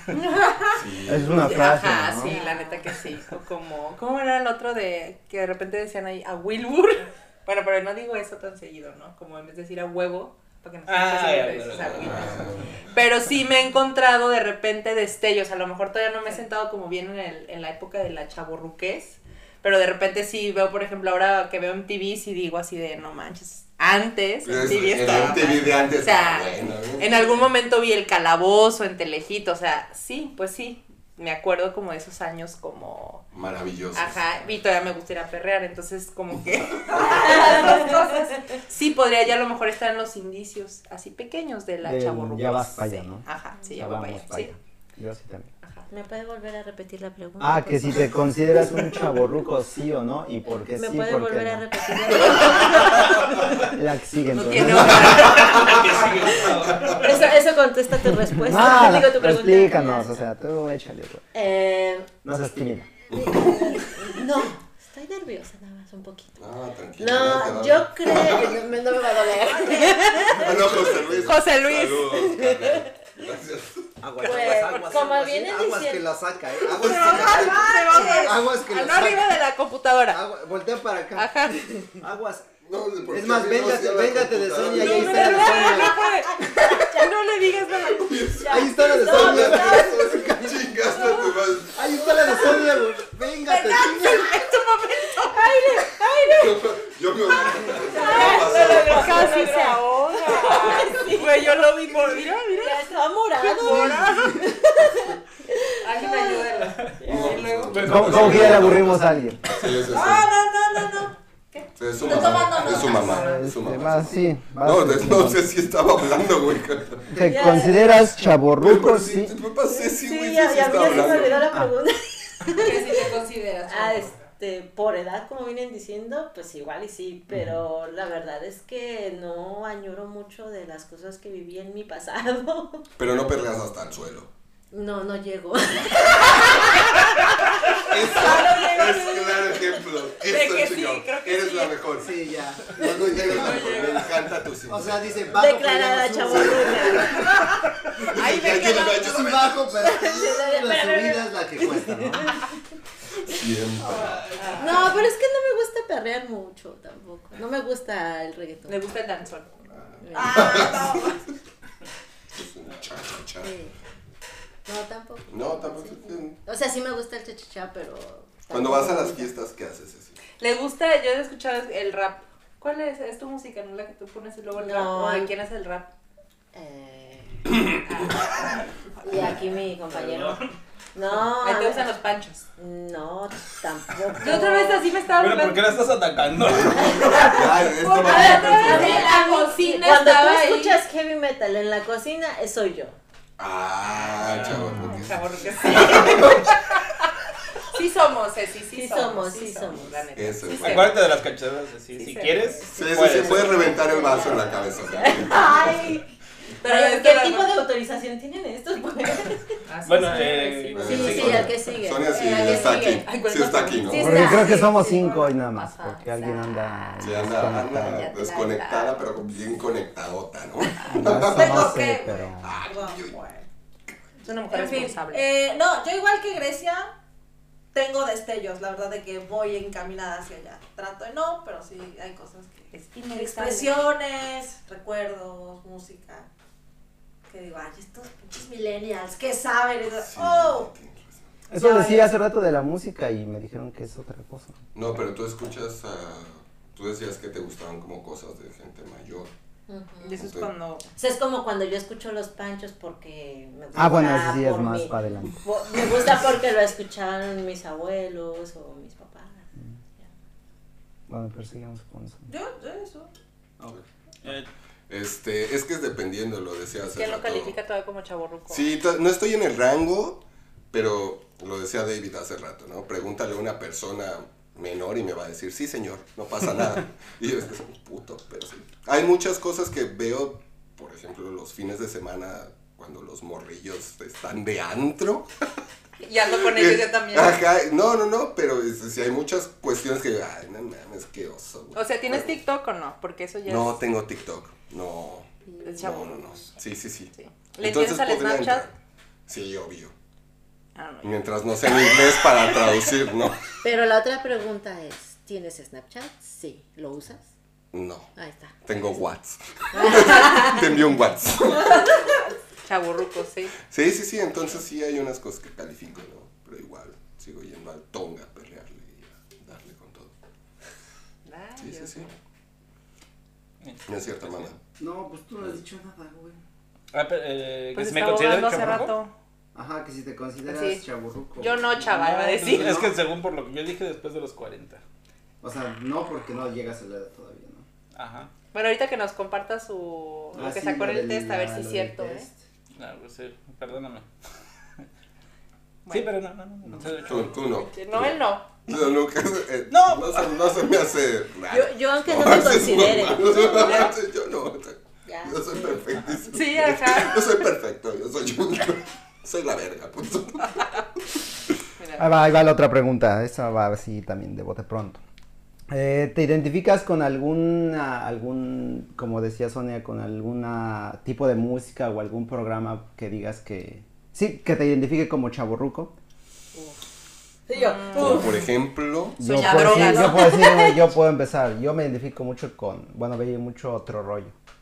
Es una frase, Ajá, ¿no? sí, la neta que sí. O como, ¿cómo era el otro de que de repente decían ahí a Wilbur? Bueno, pero no digo eso tan seguido, ¿no? Como en vez de decir a huevo, porque no sé Ah, si ya, le dices ya, a ya. Wilbur. Pero sí me he encontrado de repente destellos. A lo mejor todavía no me he sentado como bien en, el- en la época de la chaborruquez. Pero de repente sí veo, por ejemplo, ahora que veo MTV, sí digo así de, no manches, antes Es- MTV el estaba MTV de mal". antes O sea, estaba bueno, ¿eh? en algún momento vi El Calabozo en Telejito, o sea, sí, pues sí, me acuerdo como de esos años como... maravilloso. Ajá, y todavía me gusta ir a perrear, entonces como que... las dos cosas. Sí, podría ya a lo mejor estar en los indicios así pequeños de la Del chaburruca. ya vas pa' allá, ¿no? Ajá, sí, ya, Ya voy vamos para para allá. allá. Yo sí también. ¿Me puede volver a repetir la pregunta? Ah, por que si favor? te consideras un chaborruco sí o no y por qué ¿Me sí, puede por volver a qué repetir la pregunta? no. La que sigue Sí. No entonces. tiene otra. Que sigue. Eso, eso contesta tu respuesta. Ah, pues, digo tu pregunta. explícanos, o sea, tú échale, güey. Eh, No seas tímida. no, estoy nerviosa nada más un poquito. Ah, tranquilo. No, yo creo. No, me- no me va a doler. No, José Luis. José Luis. Saludos, carnal. Gracias. Aguas, Pues, como vienes diciendo- la saca, eh. Ah, No, no, no, no, Aguas que Ah, la Ah, no saca. arriba de la computadora. Agua- voltea para acá. Ajá. Aguas. No, de por Es qué más, no véngate, hacía la véngate de computadora. Sonia y No, ahí no, está no, la Sonia. No le digas nada. Ahí está la de No, no, Sonia. no, no, Chingaste a tu madre. Ahí está la de Sonia, güey. Véngate, chinga. Yo me voy Casi se ahoga. Güey, yo lo vi por... Mira, mira. Ya está morado. Alguien ayúdala. ¿Cómo, cómo que ya le aburrimos a alguien? Sí, es eso. No, no, no, Ah, no. Es su Estoy tomando mamá. Es notas. su mamá. Es Este, su mamá. vas, sí, vas, No, este, de- no sé si estaba hablando, güey. ¿Te consideras chaborruco? Pero Sí. sí, papá Ceci, Sí, güey, sí ya, se ya, está ya se me olvidó hablando. la Ah. pregunta. ¿Qué si te consideras? Ah, este, por edad, como vienen diciendo, pues igual y sí, pero la verdad es que no añoro mucho de las cosas que viví en mi pasado. Pero no perreas hasta el suelo. No, no llego. Es claro ejemplo. Eso, que sí, chingado. creo que Eres sí. la mejor. Sí, ya. Cuando llegas, me encanta tu cinta. O sea, dice bajo. Declarada pero ya no chaborruca. Ay, me ayúdame, sube. ayúdame. Sí, bajo, pero Espera, la espera, subida es la que cuesta, ¿no? Siempre. No, pero es que no me gusta perrear mucho tampoco. No me gusta el reggaetón. Eh, Le gusta el danzón. Ah. Cha, cha, cha. Sí. No, tampoco. No, tampoco. O sea, sí me gusta el chachachá, pero Cuando vas a las fiestas, ¿qué haces? Ceci? Les gusta, yo he escuchado el rap. ¿Cuál es? ¿Es tu música, no la que tú pones y luego el rap? No. ¿O de quién es el rap? Eh, ah, y aquí mi compañero. No, Ahí te a usan ver, los panchos. no, tampoco. Yo otra vez así me estaba Pero ¿por qué la estás atacando? Ay, esto va A a ser ver, a personal. ver, la cocina Cuando tú estaba ahí. escuchas heavy metal en la cocina, eh, soy yo. Ah, chavo, porque- Sabor que sí. sí somos, Ceci, sí, Sí somos, somos, sí sí somos, somos. la neta. Eso es. Sí, Acuérdate de las cachadas. Si, Sí, si sí. quieres, Sí, sí, puedes. sí, puedes reventar el vaso en la cabeza. o sea. Ay. Pero Pero ¿qué esto tipo no- de autorización tienen estos? pues? Ah, sí, Bueno, sí, eh, sí. Sí, sí, Sonia- al que sigue. Sonia sí Al que está sigue. aquí. Sí está aquí, ¿no? Sí está. Porque creo que sí, somos sí. cinco hoy nada más, Ajá, porque alguien anda Sí, anda, anda desconectada. desconectada, pero bien conectadota, ¿no? Eso no Ok, sé, güey. pero... Guau, güey. Es una mujer En fin, responsable. eh, no, yo igual que Grecia, tengo destellos, la verdad, de que voy encaminada hacia allá. Trato de no, pero sí hay cosas que... Es inevitable. Expresiones, recuerdos, música. Que digo, ay, estos pinches millennials, ¿qué saben? Y digo, Sí, oh, tienes razón. Eso Ya, decía ya. hace rato de la música y me dijeron que es otra cosa. No, pero tú escuchas a... Tú decías que te gustaban como cosas de gente mayor. Y eso es Ok. cuando. O sea, es como cuando yo escucho los panchos porque me gusta. Ah, bueno, eso sí es por más mi- para adelante. po- Me gusta porque lo escucharon mis abuelos o mis papás. Mm. Bueno, pero sigamos con eso. yo, yo eso. Eh, Este, es que es dependiendo, lo decía hace ¿Quién lo rato. califica todavía como chaborruco? Sí, to- no estoy en el rango, pero lo decía David hace rato, ¿no? Pregúntale a una persona menor y me va a decir, sí, señor, no pasa nada. y yo, este es un puto, pero sí. Hay muchas cosas que veo, por ejemplo, los fines de semana cuando los morrillos están de antro. Y ando con ellos yo también. Ajá, no, no, no, pero es- sí, hay muchas cuestiones que, ay, no mames, qué oso. güey". O sea, ¿tienes Pero- TikTok o no? Porque eso ya No es. tengo TikTok, no. es No, no, chaborruco. no. Sí, sí, sí. Sí. ¿Le Entonces entiendes al podría Snapchat? entrar. Sí, obvio. Ah, no. Mientras no sea en inglés para traducir, ¿no? Pero la otra pregunta es: ¿tienes Snapchat? Sí. ¿Lo usas? No. Ahí está. Tengo Whats. Te envío un Whats. Chaborruco, sí. Sí, sí, sí. Entonces sí hay unas cosas que califico, ¿no? Pero igual sigo yendo al Tonga a pelearle y a darle con todo. Ay, Sí, sí, Dios sí. mío. No es cierto, mamá. No, pues tú no has dicho nada, güey. ah, pero, eh, Pues ¿que ¿Me estaba considero ahogando hace rato. Ajá, que si te consideras Sí. chaburruco. Yo no, chaval, va a decir. Es que según por lo que yo dije, después de los 40. O sea, no porque no llegas a la edad todavía, ¿no? Ah, Ajá. Bueno, ahorita que nos comparta su. lo que sacó en el test, a ver si es cierto, ¿eh? No, pues sí, perdóname. Bueno. Sí, pero no, no, no. No, se lo Tú, echo. tú no. No, él no. No, no, que- eh, No. no se, no se me hace raro. Yo, yo aunque no me eso es considere. normal. Yo no. Ya. Yo soy perfectísimo. Sí, ajá. Yo soy perfecto. Yo soy un- Soy la verga, pues. punto. Ahí va, ahí va la otra pregunta. Esa va así también de bote pronto. Eh, ¿Te identificas con alguna, algún, como decía Sonia, con algún tipo de música o algún programa que digas que... Sí, que te identifique como chaborruco? Sí, yo. Como por ejemplo. Yo Soñadora, puedo, decir- ¿no? yo puedo decir, güey, yo puedo empezar. Yo me identifico mucho con, bueno, veía mucho otro rollo.